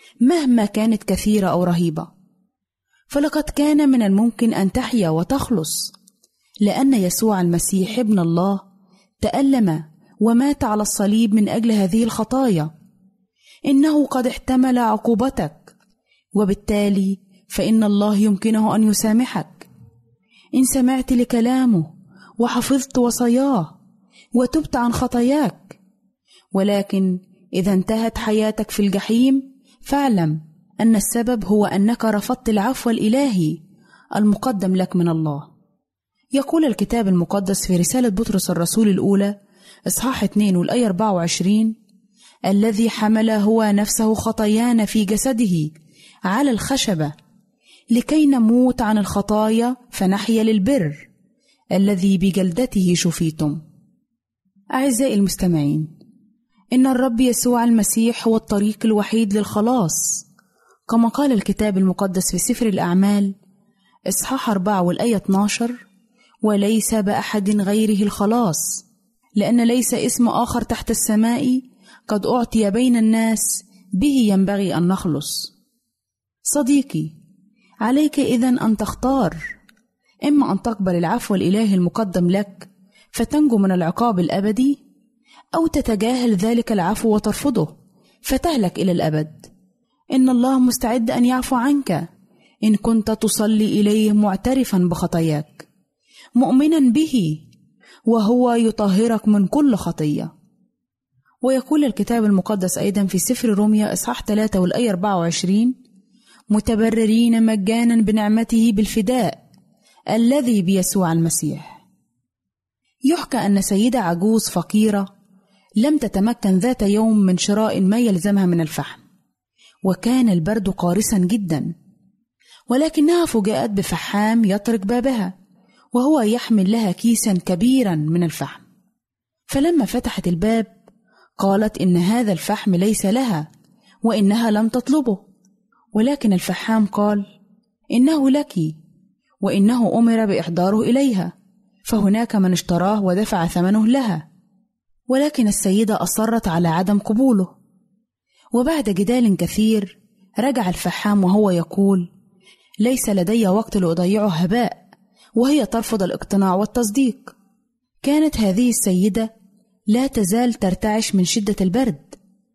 مهما كانت كثيرة أو رهيبة. فلقد كان من الممكن أن تحيا وتخلص لأن يسوع المسيح ابن الله تألم ومات على الصليب من أجل هذه الخطايا. إنه قد احتمل عقوبتك وبالتالي فإن الله يمكنه أن يسامحك. إن سمعت لكلامه وحفظت وصاياه وتبت عن خطاياك ولكن إذا انتهت حياتك في الجحيم فاعلم أن السبب هو أنك رفضت العفو الإلهي المقدم لك من الله. يقول الكتاب المقدس في رسالة بطرس الرسول الأولى إصحاح 2 والآية 24 الذي حمل هو نفسه خطايانا في جسده على الخشبة لكي نموت عن الخطايا فنحيا للبر الذي بجلدته شفيتم. أعزائي المستمعين إن الرب يسوع المسيح هو الطريق الوحيد للخلاص. كما قال الكتاب المقدس في سفر الأعمال إصحاح 4 والآية 12 وليس بأحد غيره الخلاص لأن ليس اسم آخر تحت السماء قد أعطي بين الناس به ينبغي أن نخلص. صديقي عليك إذن أن تختار. إما أن تقبل العفو الإلهي المقدم لك فتنجو من العقاب الأبدي أو تتجاهل ذلك العفو وترفضه فتهلك إلى الأبد. إن الله مستعد أن يعفو عنك. إن كنت تصلي إليه معترفا بخطاياك. مؤمنا به. وهو يطهرك من كل خطية. ويقول الكتاب المقدس أيضا في سفر روميا إصحاح 3 والآية 24 متبررين مجانا بنعمته بالفداء الذي بيسوع المسيح. يحكى أن سيدة عجوز فقيرة لم تتمكن ذات يوم من شراء ما يلزمها من الفحم. وكان البرد قارسا جدا ولكنها فوجئت بفحام يطرق بابها وهو يحمل لها كيسا كبيرا من الفحم. فلما فتحت الباب قالت إن هذا الفحم ليس لها وإنها لم تطلبه. ولكن الفحام قال إنه لك وإنه أمر بإحضاره إليها. فهناك من اشتراه ودفع ثمنه لها. ولكن السيدة أصرت على عدم قبوله. وبعد جدال كثير رجع الفحام وهو يقول ليس لدي وقت لأضيعه هباء وهي ترفض الاقتناع والتصديق. كانت هذه السيدة لا تزال ترتعش من شدة البرد.